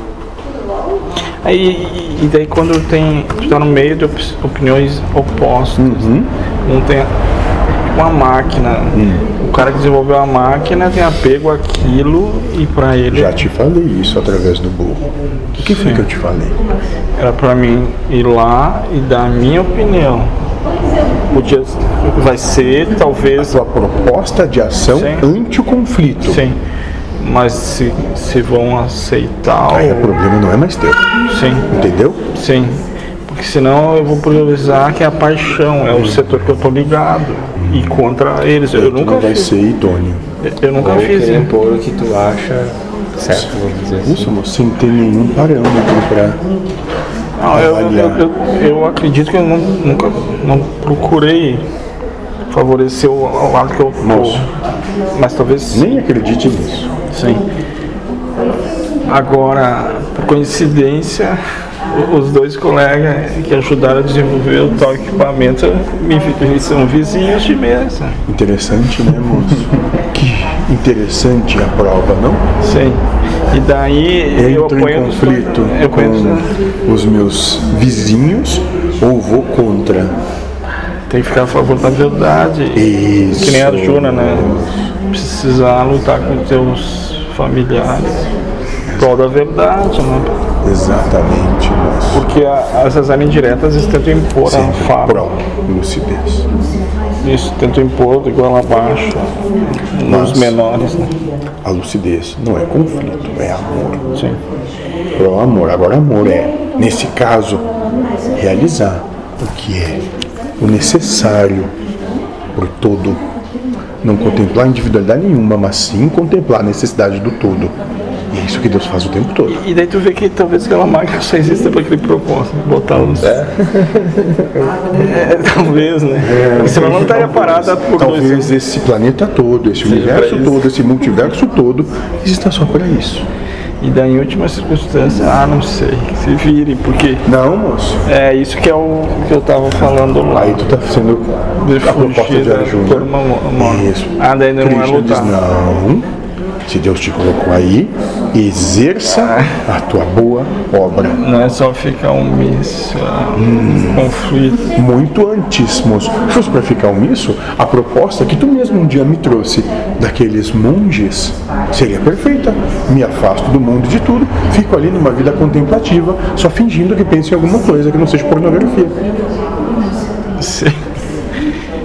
Aí, e daí quando tem, tu tá no meio de opi- opiniões opostas, Uhum. um tem uma máquina, Hum. o cara que desenvolveu a máquina tem apego àquilo e pra ele é Já te falei isso através do burro. O que foi que eu te falei? era pra mim ir lá e dar a minha opinião. Podia, vai ser talvez Sua proposta de ação Sim. ante o conflito. Sim. Mas se, se vão aceitar. Aí o ou- problema não é mais teu, Sim, entendeu? sim. Porque senão eu vou priorizar que é a paixão, é um- o setor que eu tô ligado. E contra eles. Eu Tu não nunca vai fiz. ser idôneo. Eu nunca Ou fiz. querer pôr o que tu acha certo, vamos dizer assim. Isso, moço, sem ter nenhum parâmetro para Não, eu, eu, avaliar. eu- eu acredito que eu nu- nunca não procurei favorecer o, o lado que eu Moço. tô. Mas talvez Nem acredite nisso. Sim. Agora, por coincidência, o- os dois colegas que ajudaram a desenvolver o tal equipamento me, vi- eles são vizinhos de mesa. Interessante, né, moço? que interessante a prova, não? Sim. E daí eu Entro apoio. em dos- conflito Eu apoio dos- com os meus vizinhos ou vou contra? Tem que ficar a favor da verdade. Isso. Que nem a Arjuna, né? Precisar lutar com teus familiares. em Prol da verdade, né? Exatamente, moço. Porque a- essas áreas indiretas eles tentam impor a fala. Prova, lucidez. Isso, tento impor igual abaixo nos Mas- menores, né? A lucidez não é conflito, é amor. Sim. Pro amor. Agora, amor é, nesse caso, realizar o que é o necessário por todo. Não contemplar individualidade nenhuma, mas sim contemplar a necessidade do todo. E é isso que Deus faz o tempo todo. E daí tu vê que talvez aquela máquina só exista para aquele propósito, botar os. É. talvez, né? Você não estaria parada por dois Talvez esse planeta todo, esse universo pra isso. todo, esse multiverso todo, exista só para isso. E daí, em última circunstância, ah, não sei, se vire, porque Não, moço. é isso que é o que eu tava falando lá. Aí tu tá sendo De a proposta fugir de da- por Arjuna. uma mo- Isso. Ah, daí não é Krishna lutar. diz, não. Se Deus te colocou aí, exerça Ah, é? a tua boa obra. Não é só ficar um miss, conflito. Muito antes, moço. Se fosse para ficar um isso, a proposta que tu mesmo um dia me trouxe daqueles monges seria perfeita. Me afasto do mundo e de tudo, fico ali numa vida contemplativa, só fingindo que penso em alguma coisa que não seja pornografia. Sim.